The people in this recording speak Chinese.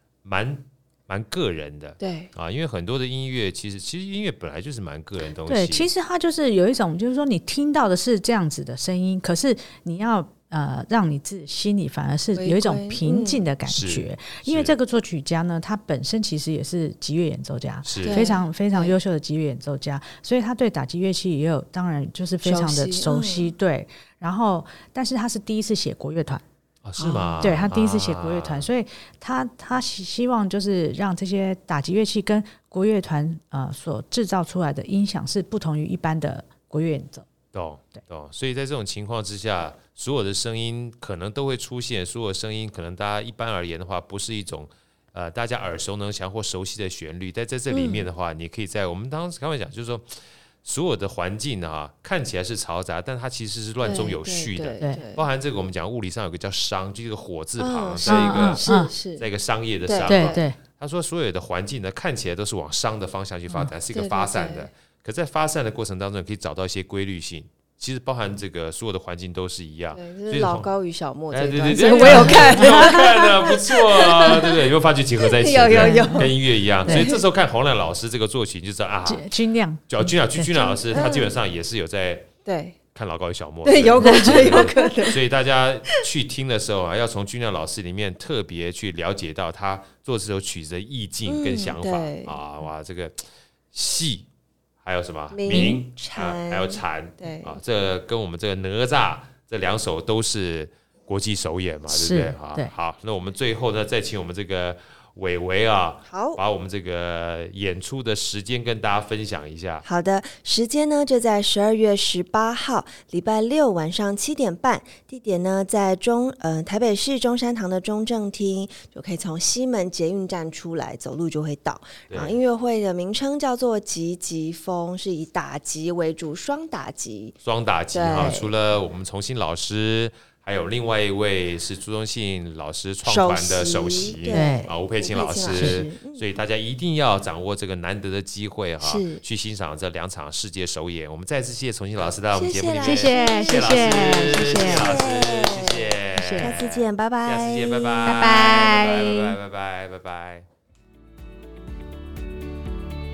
蛮蛮个人的对，啊，因为很多的音乐其实其实音乐本来就是蛮个人的东西。对，其实它就是有一种，就是说你听到的是这样子的声音，可是你要呃让你自己心里反而是有一回种归平静的感嗯是觉，因为是这个作曲家呢，他本身其实也是吉乐演奏家。是对非常非常对优秀的吉乐演奏家，所以他对打击乐器也有，当然就是非熟常悉的熟嗯悉。对，然后但是他是第一次写国乐团，啊，是吗？嗯对他第一次写国乐团，啊所以他他希希望就是让这些打击乐器跟国乐团呃所制造出来的音响是不同于一般的国乐演奏。懂对懂，所以在这种情况之下，所有的声音可能都会出现，所有声音可能大家一般而言的话，不是一种呃大家耳熟能详或熟悉的旋律，但在这里面嗯的话，你可以在我们当时开玩笑，就是说所有的环境啊看起来是嘈杂，但它其实是乱中有序的，对，对对包含这个我们讲物理上有个叫商，就一个火字旁，嗯在一嗯个嗯是是，在一个商业的对商啊，对对他说所有的环境呢，看起来都是往商的方向去发展，是一个嗯对对发散的。对可在发散的过程当中，你可以找到一些规律性。其实包含这个所有的环境都是一样。对，就所是以老从高与小莫啊哎这对一段，对对所以 我有看， 有看的，不错啊，对不对？有没有发觉结合在一起？有有对有跟音乐一样。对所以这时候看洪亮老师这个作曲，你就知道啊，军军亮就君啊雅君君老师，对他基本上也是有在对看老高与小莫。对，有可能有可能， 所以大家去听的时候啊，要从君亮老师里面特别去了解到他做这首曲子的意境跟想法、嗯对啊，哇，这个戏还有什么鸣鸣啊蝉，还有蝉对啊，这跟我们这个哪吒这两首都是国际首演嘛，对不是对啊？对好，那我们最后呢，再请我们这个伟伟啊，好。把我们这个演出的时间跟大家分享一下。好的，时间呢就在十二月十八号礼拜六晚上七点半，地点呢在中呃台北市中山堂的中正厅，就可以从西门捷运站出来，走路就会到。对然后音乐会的名称叫做“集集风”，是以打击为主，双打击。双打击哈，对除了我们重新老师，还有另外一位是朱宗信老师创团的首首席，席对啊，吴佩琴老吴佩师琴。老师所以大家一定要掌握这个难得的机会哈是，去欣赏这两场世界首演。我们再次谢谢重新老师到我们节目里面，谢谢谢谢谢老师，谢谢谢老师，谢谢，谢下次见，拜拜，下次见，拜拜，拜拜拜拜，拜拜，拜拜。